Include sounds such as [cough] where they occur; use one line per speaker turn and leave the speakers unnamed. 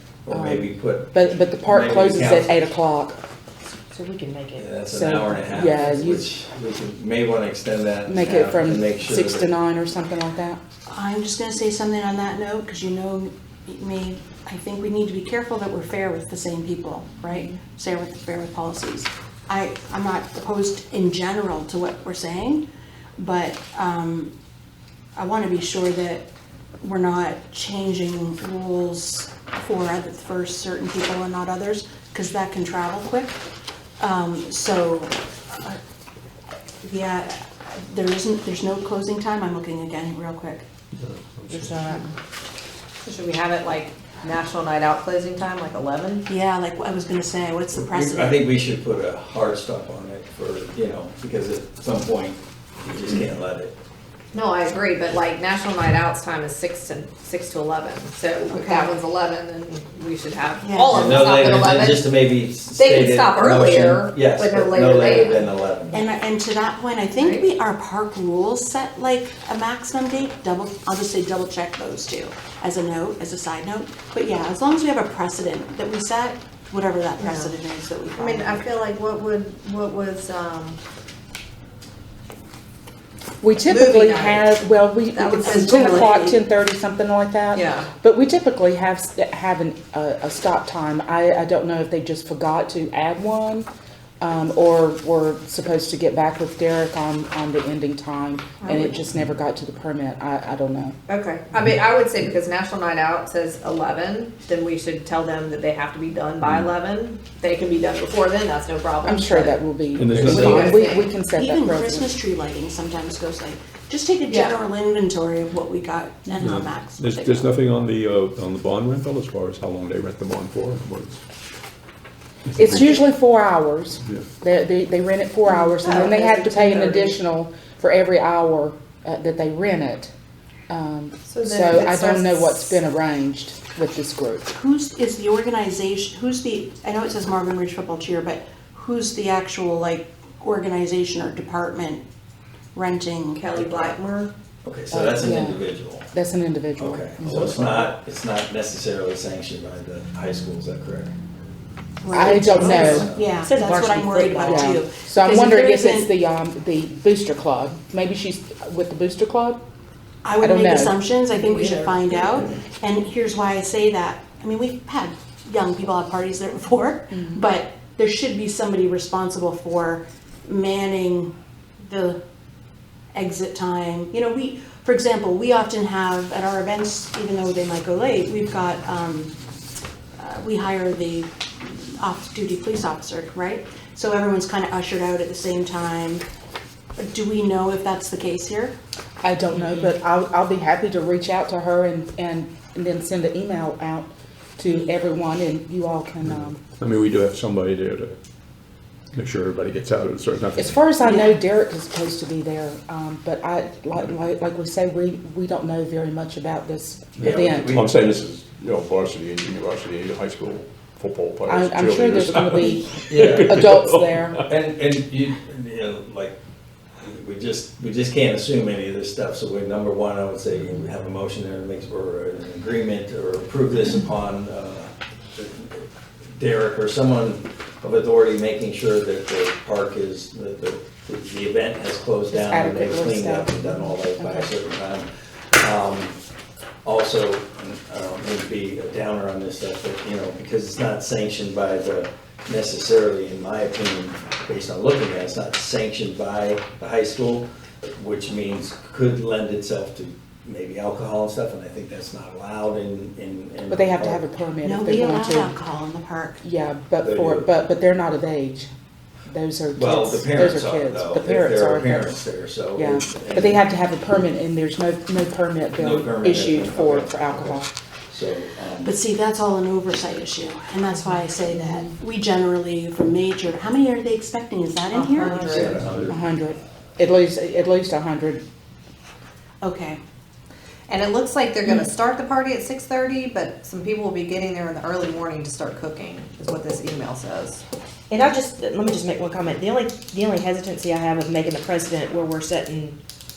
Or maybe put,
um, But, but the park
Maybe
closes at
council.
eight o'clock,
So we can make
yeah,
it,
that's an
so,
hour and a half.
yeah, you-
Which, which we may wanna extend that.
make it
out
from
and make sure
six
that-
to nine or something like that.
I'm just gonna say something on that note, because you know me, I think we need to be careful that we're fair with the same people, right? Fair with, fair with policies. I, I'm not opposed in general to what we're saying, but, um, I wanna be sure that we're not changing rules for, other- for certain people and not others, because that can travel quick. Um, so, uh, yeah, there isn't, there's no closing time, I'm looking again real quick.
There's not. So should we have it like National Night Out closing time, like eleven?
Yeah, like I was gonna say, what's the
I
precedent?
think we should put a hard stop on it for, you know, because at some point, you just can't let it.
No, I agree, but like National Night Out's time is six to, six to eleven, so if that
Okay.
one's eleven, then we should have
Yeah.
all of
And
them
no
Oh, stop at
later than-
eleven.
Just to maybe
They can
state it.
stop
motion.
earlier,
Yes,
but
but
no
no
later
later
than-
than eleven.
And, uh, and to that point, I think
Right.
we, our park rules set like a maximum date, double, I'll just say double check those two as a note, as a side note. But yeah, as long as we have a precedent that we set, whatever that
Yeah.
precedent is that we
I mean, I
follow.
feel like what would, what was, um,
We typically
night.
have, well, we,
That would
it's
be
ten o'clock,
great.
ten thirty, something like that.
Yeah.
But we typically have, s- have an, a, a stop time. I, I don't know if they just forgot to add one, um, or were supposed to get back with Derek on, on the ending time, and it just never got to the permit. I, I don't know.
okay, I mean, I would say because National Night Out says eleven, then we should tell them that they have to be done by
Mm.
eleven. They can be done before then, that's no problem.
I'm sure
but-
that will be,
And there's
no-
we, we can set that
Even
precedent.
Christmas tree lighting sometimes goes like, just take a
Yeah.
general inventory of what we got and how max.
There's,
they
there's
go.
nothing on the, uh, on the bond rental as far as how long they rent the bond for, and what it's-
It's usually four hours.
Yeah.
They, they, they rent it four hours, and then they
okay,
have
so
to pay an
10:30.
additional for every hour, uh, that they rent it. Um,
So
so
then if it
I don't know
starts-
what's been arranged with this group.
Who's, is the organization, who's the, I know it says Marvin Ridge Football Cheer, but who's the actual, like, organization or department renting?
Kelly Blackmore.
Okay, so that's an
Yeah.
individual.
That's an individual.
Oh, Okay, so it's not, it's not necessarily sanctioned by the high school, is that correct?
I don't know.
Yeah,
It
that's
says
what I'm
varsity
worried
football.
about
Yeah.
too.
So I'm
Because
wondering
there
if it's
isn't-
the, um, the booster club. Maybe she's with the booster club?
I
I
would
don't
make
know.
assumptions, I think we should
Either.
find out, and here's why I say that. I mean, we've had young people have parties there [laughs] before,
Mm-hmm.
but there should be somebody responsible for manning the exit time. You know, we, for example, we often have at our events, even though they might go late, we've got, um, uh, we hire the off-duty police officer, right? So everyone's kind of ushered out at the same time. Do we know if that's the case here?
I don't know, but I'll, I'll be happy to reach out to her and, and, and then send an email out to everyone and you all can, um,
I mean, we do have somebody there to make sure everybody gets out of it, so it's nothing.
as far as I know, Derek is supposed to be there, um, but I, like, like, like we say, we, we don't know very much about this
Yeah, we-
event.
we-
I'm saying this is, you know, varsity, junior varsity, high school football
I,
players,
I'm sure there's
cheerleaders.
gonna
[laughs]
be
[laughs] Yeah.
adults [laughs] there.
And, and you, you know, like, we just, we just can't assume any of this stuff, so we, number one, I would say, we have a motion there that makes, or an agreement, or approve this upon, uh, Derek or someone of authority making sure that the park is, that the, the event has closed down, and they've
adequately
cleaned up and done all that by a certain time. Um, Also, um, would be a downer on this stuff, but, you know, because it's not sanctioned by the, necessarily, in my opinion, based on looking at, it, it's not sanctioned by the high school, which means could lend itself to maybe alcohol and stuff, and I think that's not allowed in, in. in-
But they have to have a permit
No,
if
we
they
allow
want to.
alcohol in the park.
Yeah, but
They
for,
do.
but, but they're not of age. Those are kids.
Well, the parents
Those are
are,
kids.
though.
The
if
parents
there
are.
Parents there, so.
Yeah, but they have to have a permit and there's no, no permit
No
bill
permit,
issued
okay,
for,
okay.
for alcohol.
So, um,
But see, that's all an oversight issue, and that's why I say
Mm-hmm.
that we generally, for major, how many are they expecting? Is that in here?
Uh-huh.
seven hundred.
A hundred, at least, at least a hundred.
Okay,
And it looks like they're gonna start the party at six thirty, but some people will be getting there in the early morning to start cooking, is what this email says.
And I just, let me just make one comment. The only, the only hesitancy I have of making the precedent where we're setting